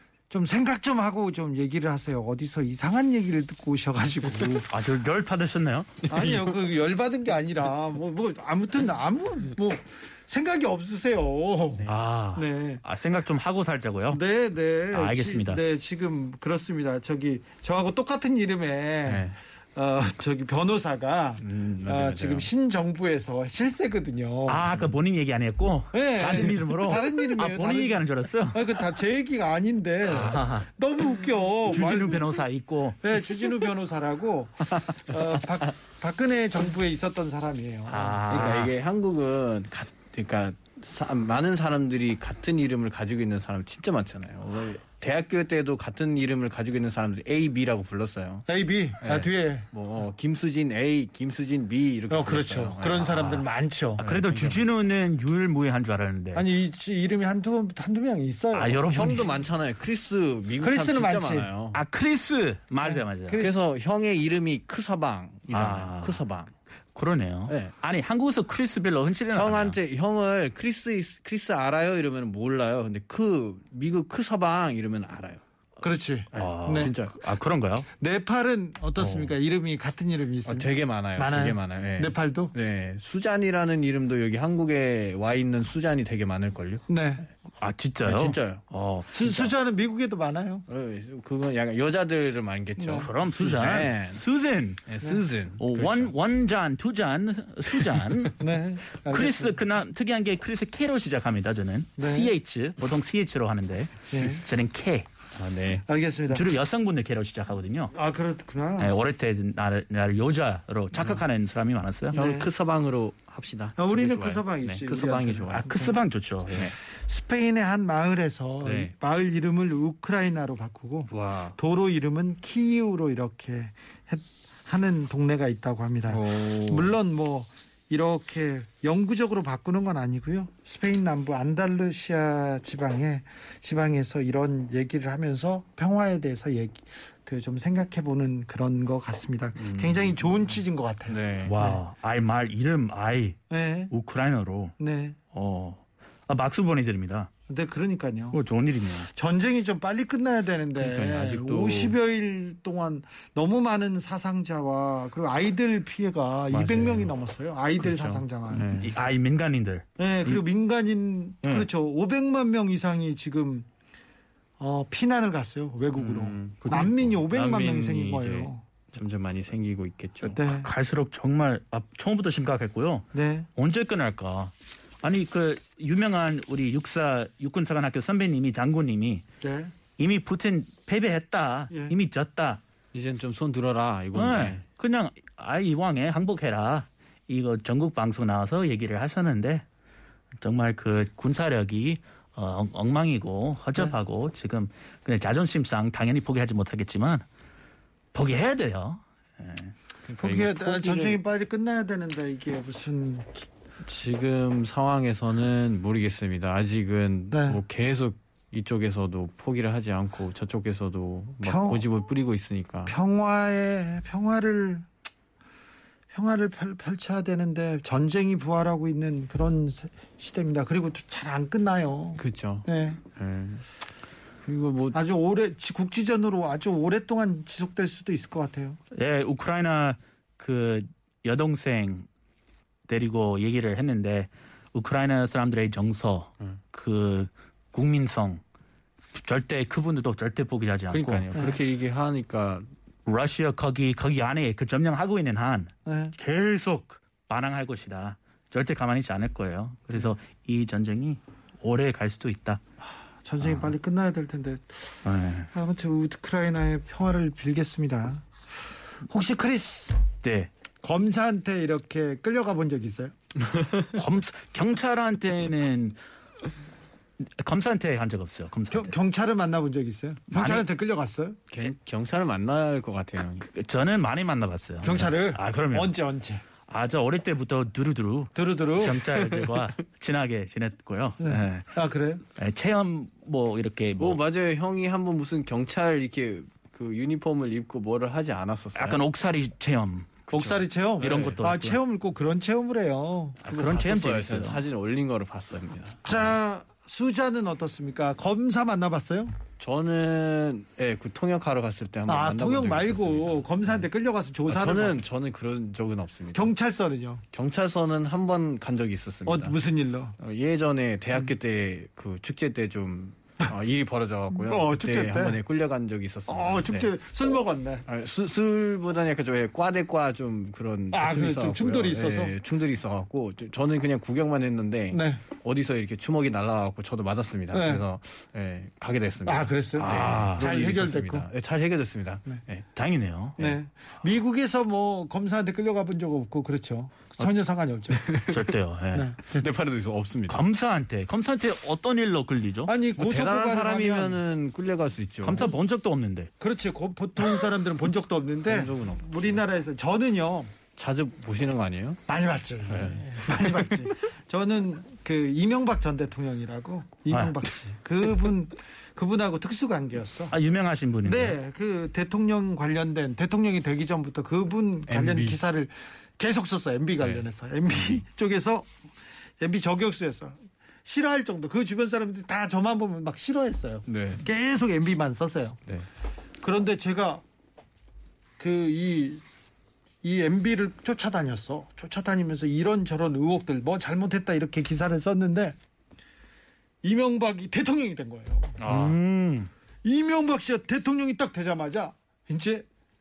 좀 생각 좀 하고 좀 얘기를 하세요. 어디서 이상한 얘기를 듣고 오셔가지고 아, 저 열 받으셨나요? 아니요, 그 열받은 게 아니라 뭐 뭐 아무튼 아무 뭐 생각이 없으세요. 아, 네. 아, 생각 좀 하고 살자고요. 네, 네. 아, 알겠습니다. 지, 네, 지금 그렇습니다. 저기 저하고 똑같은 이름의 네. 어, 저기 변호사가 음, 어, 맞아요, 맞아요. 지금 신정부에서 실세거든요. 아, 그 본인 얘기 아니었고 네. 다른 이름으로. 다른 이름이에요. 아, 본인 다른- 얘기하는 줄 알았어. 아, 그다제 얘기가 아닌데 너무 웃겨. 주진우 어, 말- 변호사 있고. 네, 주진우 변호사라고 어, 박, 박근혜 정부에 있었던 사람이에요. 아, 그러니까 이게 한국은 가- 그러니까 사- 많은 사람들이 같은 이름을 가지고 있는 사람 진짜 많잖아요. 원래 대학교 때도 같은 이름을 가지고 있는 사람들이 A, B라고 불렀어요. A, B 아, 네. 뒤에. 뭐 김수진 A, 김수진 B 이렇게 어, 불렀어요. 그렇죠. 네. 그런 사람들 많죠. 아, 그래도 주진우는 유일무이한 줄 알았는데. 네, 아니 이, 이 이름이 한두 한두 명 있어요. 아, 여러분. 형도 많잖아요. 크리스 미국 크리스는 사람 진짜 많지. 많아요. 아, 크리스. 맞아, 맞아. 네. 크리스. 그래서 형의 이름이 크서방이잖아요. 아. 크서방. 그러네요. 네. 아니, 한국에서 크리스 별로 흔치는 않아요. 형한테 형을 크리스 있- 크리스 알아요 이러면 몰라요. 근데 크 미국 크서방 이러면 알아요. 그렇지. 아, 네. 진짜 아, 그런가요? 네팔은 어떻습니까? 이름이 같은 이름이 아, 있습니다. 되게 많아요. 많아요? 되게 많아요. 네. 네팔도? 네, 수잔이라는 이름도 여기 한국에 와 있는 수잔이 되게 많을 걸요. 네. 아, 진짜요? 진짜요. 어. 수, 수자는 미국에도 많아요. 어, 그건 약간 여자들을 많겠죠. 어, 그럼 수잔. 수잔. 수잔. 네, 수즌. 어, 원, 원잔, 두잔, 수잔. 네. 알겠습니다. 크리스 그나 특이한 게 크리스 K로 시작합니다. 저는 네. CH 보통 CH로 하는데 네. 저는 K 아, 네. 알겠습니다. 주로 여성분들 K로 시작하거든요. 아 그렇구나. 네, 어릴 때 나를, 나를 여자로 착각하는 사람이 많았어요. 네. 형 크서방으로 합시다. 네. 아, 우리는 그게 좋아요. 크서방이지, 네, 크서방이 우리한테는. 좋아요. 아 크스방 좋죠. 예. 스페인의 한 마을에서 네. 마을 이름을 우크라이나로 바꾸고 와. 도로 이름은 키이우로 이렇게 했- 하는 동네가 있다고 합니다. 어. 물론 뭐 이렇게 영구적으로 바꾸는 건 아니고요. 스페인 남부 안달루시아 지방에 지방에서 이런 얘기를 하면서 평화에 대해서 얘기 그 좀 생각해 보는 그런 것 같습니다. 음. 굉장히 좋은 취지인 것 같아요. 네. 와, 아이 말 이름 아이 네. 우크라이나로 네. 어 아, 막수 보내드립니다. 근데 그러니까요. 그거 좋은 일이네요. 전쟁이 좀 빨리 끝나야 되는데 그러니까요, 아직도. 50여 일 동안 너무 많은 사상자와 그리고 아이들 피해가 200명이 넘었어요. 아이들 그렇죠. 사상자만. 네. 이 아이 민간인들 음. 그리고 민간인 네. 그렇죠. 500만 명 이상이 지금 어, 피난을 갔어요. 외국으로. 음, 그게 난민이 뭐, 500만 명이 난민이 생긴 이제 뭐 거예요. 점점 많이 생기고 있겠죠. 네. 갈수록 정말 아, 처음부터 심각했고요. 네. 언제 끝날까? 아니 그 유명한 우리 육사 육군사관학교 선배님이 장군님이 네. 이미 푸틴 패배했다, 예. 이미 졌다. 이젠 좀 손 들어라 네. 이건데. 그냥 아이 이왕에 항복해라. 이거 전국 방송 나와서 얘기를 하셨는데 정말 그 군사력이 어, 엉- 엉망이고 허접하고 지금 그냥 자존심 상 당연히 포기하지 못하겠지만 포기해야 돼요. 그러니까 포기해 전쟁이 빨리 끝나야 되는데 이게 무슨 지금 상황에서는 모르겠습니다. 아직은 네. 뭐 계속 이쪽에서도 포기를 하지 않고 저쪽에서도 막 평- 고집을 뿌리고 있으니까 평화에 평화를 평화를 펼, 펼쳐야 되는데 전쟁이 부활하고 있는 그런 세- 시대입니다. 그리고 잘 안 끝나요. 그렇죠. 네. 예. 그리고 뭐 아주 오래 지- 국지전으로 아주 오랫동안 지속될 수도 있을 것 같아요. 예, 우크라이나 그 여동생 데리고 얘기를 했는데 우크라이나 사람들의 정서, 음. 그 국민성 절대 그분들도 절대 포기하지 않고 그러니까요. 그렇게 얘기하니까 러시아 거기 거기 안에 그 점령하고 있는 한 네. 계속 반항할 것이다. 절대 가만히 있지 않을 거예요. 그래서 이 전쟁이 오래 갈 수도 있다. 전쟁이 아. 빨리 끝나야 될 텐데 네. 아무튼 우크라이나의 평화를 빌겠습니다. 혹시 크리스 네. 검사한테 이렇게 끌려가 본 적 있어요? 검 경찰한테는 검사한테 한 적 없어요. 겨- 네. 검사한테. 경찰을 만나본 적 있어요? 경찰한테 끌려갔어요? 경- 경찰을 만날 것 같아요. 저는 많이 만나봤어요. 경찰을? 아 그러면 언제 언제? 아 저 어릴 때부터 두루두루 두루두루. 경찰들과 친하게 지냈고요. 네. 아 그래요? 예, 체험 뭐 이렇게 뭐 뭐 맞아요. 형이 한번 무슨 경찰 이렇게 그 유니폼을 입고 뭐를 하지 않았었어요. 약간 옥살이 체험 복사리 체험 이런 것도 아 있고요. 체험을 꼭 그런 체험을 해요. 아, 그런 체험 봤었어요. 재밌어요. 사진 올린 거를 봤습니다. 자 수자는 어떻습니까? 검사 만나봤어요? 저는 예, 그 통역하러 갔을 때 한번 아 만나본 통역 적이 말고 있었습니다. 검사한테 끌려가서 아, 조사를 저는 받- 저는 그런 적은 없습니다. 경찰서는요? 경찰서는 한 번 간어 적이 있었습니다. 무슨 음. 일로? 어, 예전에 대학교 때 그 축제 때 좀 일이 벌어져 갖고요. 어, 그때 축제 때? 한 번에 끌려간 적이 있었습니다. 어 축제 네. 술 먹었네. 아, 수- 술보다는 약간 좀 예, 과대과 좀 그런 아, 갈등이 그좀 있어갖고요. 충돌이 있어서? 예, 충돌이 있어갖고 저- 저는 그냥 구경만 했는데 네. 어디서 이렇게 주먹이 날라와갖고 저도 맞았습니다. 네. 그래서 예, 가게 됐습니다. 아 그랬어요? 네, 아, 그런 잘 일이 해결됐고. 있었습니다. 예, 잘 해결됐습니다. 예. 다행이네요. 네. 미국에서 뭐 검사한테 끌려가본 적 없고 그렇죠. 전혀 상관이 없죠. 절대요. 예. 네. 네팔에도 있어 없습니다. 검사한테 검사한테 어떤 일로 끌리죠? 아니 뭐 고소고발을 대단한 하면 사람이면은 끌려갈 수 있죠. 검사 본 적도 없는데 그렇지 고- 보통 사람들은 본 적도 없는데 본 적은 없고. 우리나라에서 저는요 자주 보시는 거 아니에요? 많이 봤지. 네. 많이 봤지. 저는 그 이명박 전 대통령이라고 아. 이명박 씨 그분 그분하고 특수 관계였어. 아 유명하신 분인데 네, 그 대통령 관련된 대통령이 되기 전부터 그분 관련 MB. 기사를 계속 썼어. 요 MB 관련해서 MB 쪽에서 MB 저격수에서 싫어할 정도. 그 주변 사람들이 다 저만 보면 막 싫어했어요. 네. 계속 MB만 썼어요. 네. 그런데 제가 그 이 이 MB를 쫓아다녔어. 쫓아다니면서 이런저런 의혹들 뭐 잘못했다 이렇게 기사를 썼는데 이명박이 대통령이 된 거예요. 음. 이명박 씨가 대통령이 딱 되자마자 이제